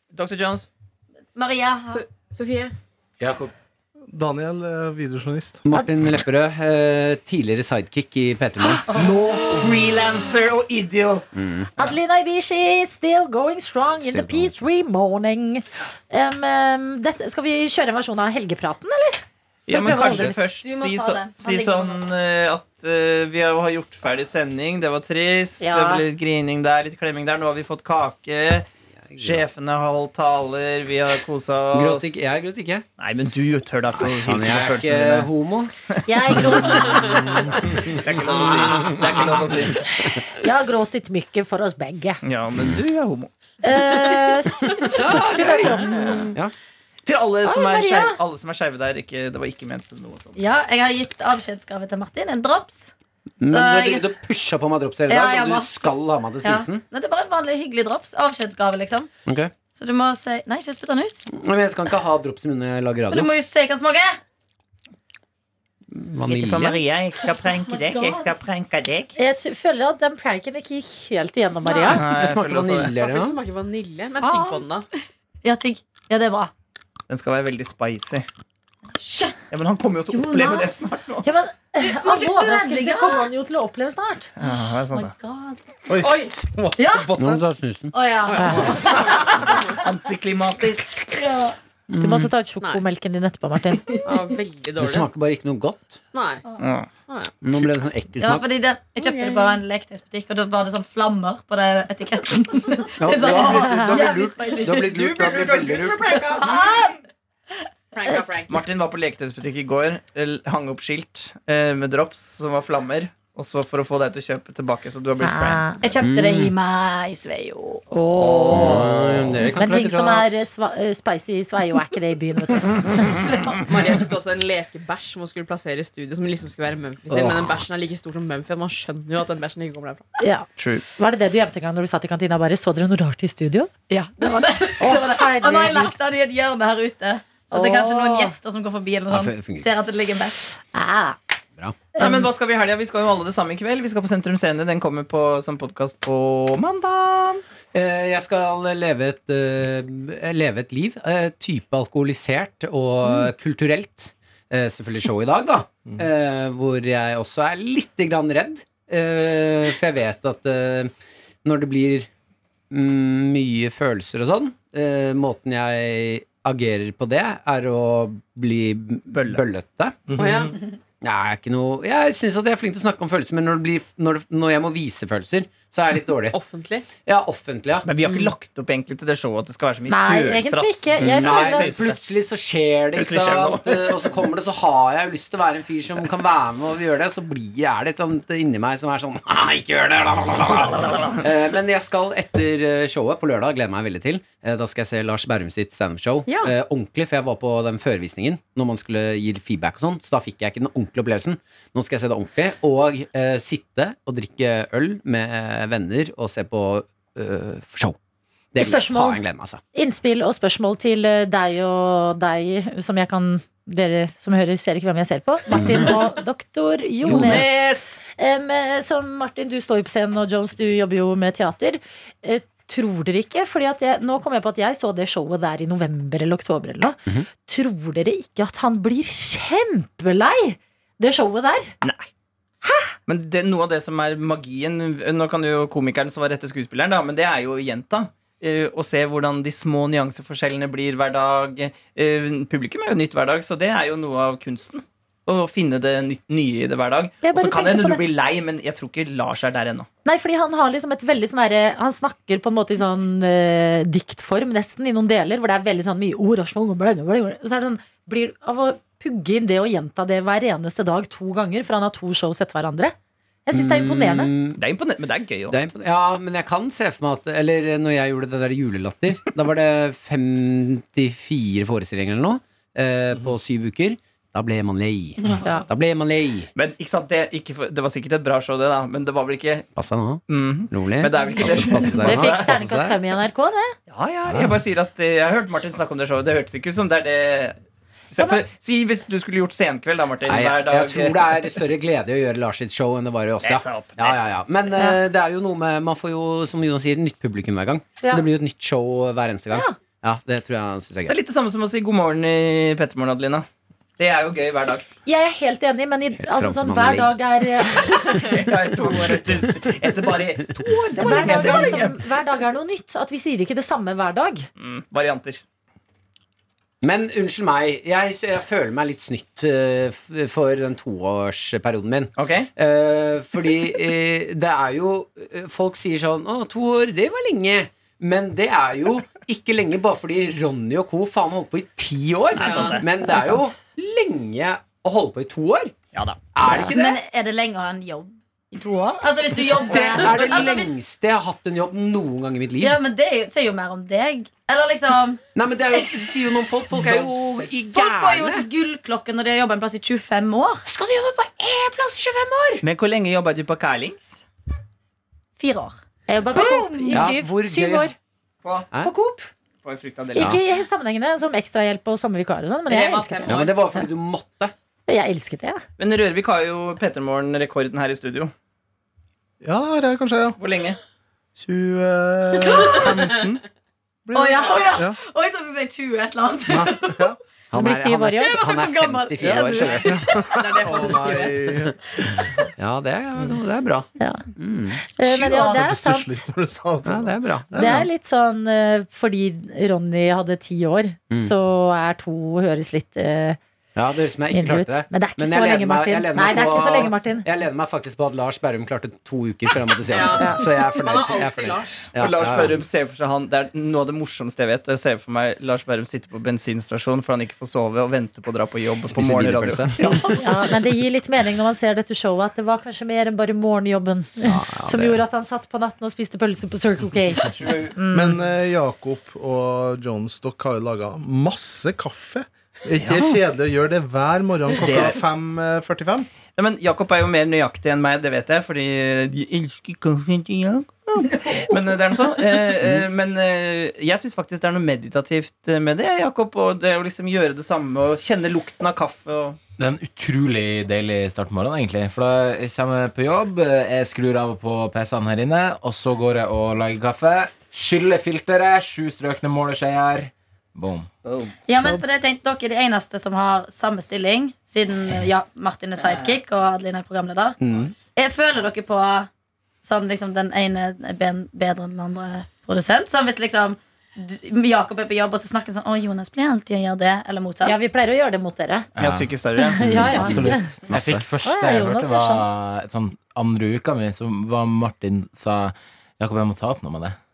Dr. Jones. Maria. Sofie. Daniel, eh, videojournalist. Martin Lepperød, eh, tidligere sidekick i PT-morgen. Nå freelancer og idiot. Adelina Ibishi, still going strong in the P3 morning. Um, um, dette, skal vi kjøre en versjon av helgepraten, eller? Ja, men Prøv å holde kanskje det. først Du må si, ta så, det. Han si ligger sånn eh, at eh, vi har har gjort ferdig sending. Det var trist. Det Ja. ble litt grining der, litt klemming der. Nå har vi fått kake. Sjefene har holdt taler. Vi har kosa oss. Gråt ikke. Jeg gråt ikke. Nei, men du tør da ikke å hilse Jeg på er ikke følelsene dine. homo. Jeg gråt, Det er ikke lov å si. Det er ikke lov å si. jeg har gråtit mye for oss begge. Ja, men du er homo. Eh, tok du den jobben? Til alle som Maria. er skeive- alle som er skeive der. Ikke, det var ikke ment som noe sånt. Ja, jeg har gitt avskjedsgave til Martin. En drops. Men Så du, jeg- du pusha på meg drops hele Ja, jeg dag, og må- du skal ha meg til å Ja. spise den. Nei, det er bare en vanlig hyggelig drops. Avskjedsgave, liksom. Ok. Så du må si Nei, ikke spytt den ut. Men jeg kan ikke ha drops i munnen når jeg lager Men du radio. må jo se hva den smaker. Ikke for Vanilje. Maria. Jeg skal pranke deg. Jeg skal pranke deg. Jeg t- føler at den pranken ikke gikk helt igjennom, Maria. Nei, Det jeg smaker føler også det. vanilje. eller Hvorfor noe? smaker vanilje? Men tygg på den, da. Ja, tygg. ja det er bra. Den skal være veldig spicy. Ja, men han kommer jo til å oppleve det snart. Nå. Ja, men må Alle ikke overraskelser ødelegge. kommer han jo til å oppleve snart. Ja, det er sant, det. Oi! Nå må du ta snusen. Oh Å ja. Antiklimatisk. Du må også ta ut sjokomelken din etterpå, Martin. Ja, veldig Det dårlig. smaker bare ikke noe godt. Nei. Ja. Nå ble det sånn ekkel Det var smak. fordi det, jeg kjøpte det på en leketøysbutikk, og da var det sånn flammer på det etiketten. Ja, Det er du sånn, har blitt- du har blitt jævlig lurt. spicy. Du har blitt lurt. Du har blitt veldig lurt. Pranka, pranka. Martin var på leketøysbutikk i går, el- hang opp skilt eh, med drops som var flammer. Og så for å få deg til å kjøpe tilbake, så du har blitt prank. Jeg kjøpte det i Mm. meg, Sveio. Nei, dere kan Men ting ikke være som er til eh, sva- eh, spicy i Sveio, er ikke det i byen. Vet du. Maria tok også en lekebæsj som hun skulle plassere i studio, som liksom skulle være Mumphy sin. Men den bæsjen er like stor som Mumphy, og man skjønner jo at den bæsjen ikke kommer derfra. Ja. True. Var det det du gjemte en gang når du satt i kantina og bare så dere noe rart i studio? Ja, det var det. Å, Og nå har jeg herregud. lagt den i et hjørne her ute. Så at det er kanskje noen Åh. gjester som går forbi, eller Ja, noe det fungerer. sånt, ser at det ligger en bæsj. Ah. Nei, men hva skal vi i helga? Vi skal jo alle det samme i kveld. Vi skal på Sentrum Scene. Den kommer på, som podkast på mandag. Eh, Jeg skal leve et, eh, leve et liv. eh, Type alkoholisert Mm. og kulturelt. Eh, Selvfølgelig show i dag, da. eh, Hvor jeg også er lite grann redd. Eh, For jeg vet at eh, når det blir mm, mye følelser og sånn, eh, måten jeg agerer på det, er å bli Bølle. bøllete. Å, ja. Jeg er ikke noe Jeg syns at jeg er flink til å snakke om følelser, men når, det blir, når, det- når jeg må vise følelser, så er jeg litt dårlig. Offentlig. Ja, offentlig, ja. Men vi har ikke lagt opp egentlig til det showet at det skal være så mye Nei, følelser. egentlig ass. ikke. Jeg føler Nei, at plutselig så skjer det, ikke Plutselig skjer sant? Og så kommer det, så har jeg jo lyst til å være en fyr som kan være med og gjøre det. Så blir jeg er det et eller annet inni meg som er sånn Nei, ikke gjør det! la, la, la, la, la». Eh, Men jeg skal etter eh, showet på lørdag, gleder meg veldig til, eh, da skal jeg se Lars Berrum sitt standup-show Ja. eh, ordentlig. For jeg var på den førvisningen når man skulle gi feedback og sånn, så da fikk jeg ikke den ordentlige opplevelsen. Nå skal jeg se det ordentlig, og eh, sitte og drikke øl med eh, venner og se på eh, show. Det vil jeg Spørsmål? faen glede meg, altså. innspill og spørsmål til eh, deg og deg, som jeg kan dere som hører, ser ikke hvem jeg ser på. Martin og doktor Jones. Jones! Em, eh, Som Martin, du står jo på scenen, og Jones, du jobber jo med teater. Eh, Tror dere ikke, fordi at jeg, Nå kom jeg på at jeg så det showet der i november eller oktober. eller noe Tror dere ikke at han blir kjempelei det showet der? Men det, noe av det som er magien Nå kan jo komikeren som var rette skuespilleren, da, men det er jo jenta. eh, Å se hvordan de små nyanseforskjellene blir hver dag. Eh, Publikum er jo nytt hver dag, så det er jo noe av kunsten. Å finne det nytt, nye i det hver dag. Jeg Og bare så kan tenkte det hende på du blir lei, men jeg tror ikke Lars er der ennå. Nei, fordi han har liksom et veldig sånn derre Han snakker på en måte i sånn eh, diktform, nesten, i noen deler, hvor det er veldig sånn mye ord og sånn, og bla, bla, bla. Så er det sånn Blir av å pugge inn det og gjenta det hver eneste dag to ganger, for han har to shows etter hverandre. Jeg syns det er imponerende. Mm, Det er imponerende, men det er gøy òg. Det er impon- ja, men jeg kan se for meg at Eller eh, når jeg gjorde det der julelatter Da var det 54 forestillinger eller noe eh, På syv uker Da ble man lei. Mhm. Ja. Da ble man lei. Men ikke sant, det, ikke, for- det var sikkert et bra show, det, da. Men det var vel ikke Pass deg nå. mm, Rolig. Men det er vel ikke Passe- det- passe seg Det nå. fikk Passe terningkast seg. fem i NRK, det. Ja, ja. Jeg bare sier at eh, jeg har hørt Martin snakke om det showet. Det hørtes ikke ut som det er det Se, for, Si hvis du skulle gjort Senkveld, da, Martin. Nei, jeg, hver dag. jeg tror det er større glede i å gjøre Lars sitt show enn det var i oss, ja. Nettopp, ja, ja, ja. Men eh, det er jo noe med Man får jo, som Jonas sier, nytt publikum hver gang. Så Ja. det blir jo et nytt show hver eneste gang. Ja, det tror jeg han syns er Det gøy. er litt det samme som å si god morgen i Pettermorgen, Adelina. Det er jo gøy hver dag. Jeg er helt enig, men i, altså, fram til sånn, man hver er dag er To år etter, etter bare to år. Det var hver lenge, det dag er, var lenge. liksom, hver dag er noe nytt. At vi sier ikke det samme hver dag. Mm, varianter. Men unnskyld meg, jeg, jeg føler meg litt snytt eh, f- for den toårsperioden min. Ok? Eh, fordi eh, det er jo eh, Folk sier sånn Å, to år, det var lenge. Men det er jo ikke lenge bare fordi Ronny og co. faen holdt på i ti år. sant det. Men det er jo lenge å holde på i to år. Ja da. Er det ikke det? Men er det lenger enn jobb i to år? Altså hvis du jobber Det er det altså, hvis, lengste jeg har hatt en jobb noen gang i mitt liv. Ja, men det er jo- sier jo mer om deg. Eller liksom Nei, men det, er jo, det sier jo noe om folk. Folk er jo i Folk får jo sånn gærne. gullklokke når de har jobba en plass i 25 år. Skal du jobbe på én plass i 25 år? Men hvor lenge jobba du på Carlings? Fire år. Jeg jobba på Coop i Ja, syv, hvor syv gøy. år. På, Hæ? på Coop? På fruktavdelingen. Ikke i sammenhengene som ekstrahjelp og sommervikar og sånn, men Det jeg var elsket fem Ja, det. men det var fordi du måtte. Jeg elsket det, ja. Men Rørvik har jo P3morgen-rekorden her i studio. Ja, her er kanskje ja. Hvor lenge? 2015 blir Å, det. ja, å, ja. Ja. Og jeg tror jeg skulle si 20 et eller annet. Ja, ja. Han blir er, syv han år er, i år. s- han er Jeg var 54 år, så skjønner du. Det er det Å, folk ikke vet. nei. Ja, det er, det er bra. Mm. Eh, Men ja, det Du er sant. stusler litt når du sa Ja, det er bra. Det er litt sånn eh, fordi Ronny hadde ti år, Mm. så er to høres litt eh, Ja, det høres ut som jeg ikke mindre ut. klarte det. Men det er ikke Men jeg så lener lenge, meg- jeg Martin. lener meg Nei, det er på- ikke så lenge, Martin. Jeg lener meg faktisk på at Lars Berrum klarte to uker før han måtte si Ja. det. Så jeg er fornøyd. Man har Jeg er alltid fornøyd. Lars. Ja, og Lars ja, ja. Berrum ser for seg han Det er noe av det morsomste jeg vet. Jeg ser for meg Lars Berrum sitter på bensinstasjon for han ikke får sove, og venter på å dra på jobb. på Spiser morgenen i wienerpølse. radio. Ja, men det gir litt mening når man ser dette showet, at det var kanskje mer enn bare morgenjobben som det- gjorde at han satt på natten og spiste pølse på Circle K. Men eh, Jakob og Jones, dere har jo laga masse kaffe. Er ikke det kjedelig å gjøre det hver morgen klokka eh, Det- 5.45? Ja, men Jakob er jo mer nøyaktig enn meg, det vet jeg, fordi de elsker kaffen til Jakob. Men eh, det er noe sånn. Eh, eh, men eh, jeg syns faktisk det er noe meditativt eh, med det, Jakob. Og det å liksom gjøre det samme og kjenne lukten av kaffe og Det er en utrolig deilig start på morgenen, egentlig. For da jeg kommer jeg på jobb, jeg skrur av og på PC-en her inne, og så går jeg og lager kaffe. Skyller filteret, sju strøkne måleskjeer. Boom. Ja, men for det jeg tenkte, Dere er de eneste som har samme stilling, siden ja, Martin er sidekick og Adeline er programleder. Jeg føler dere på sånn liksom den ene er ben- bedre enn den andre produsent. Sånn hvis liksom du- Jakob er på jobb, og så snakker han sånn Å, Jonas blir alltid å gjøre det. Eller motsatt. Ja, vi pleier å gjøre det mot dere. Jeg er psykisk større. Ja, ja. Absolutt. Jeg fikk Å, første ja, jeg Jonas hørte, er var sånn andre uka mi, så var Martin sa Jakob, jeg må ta opp noe med det.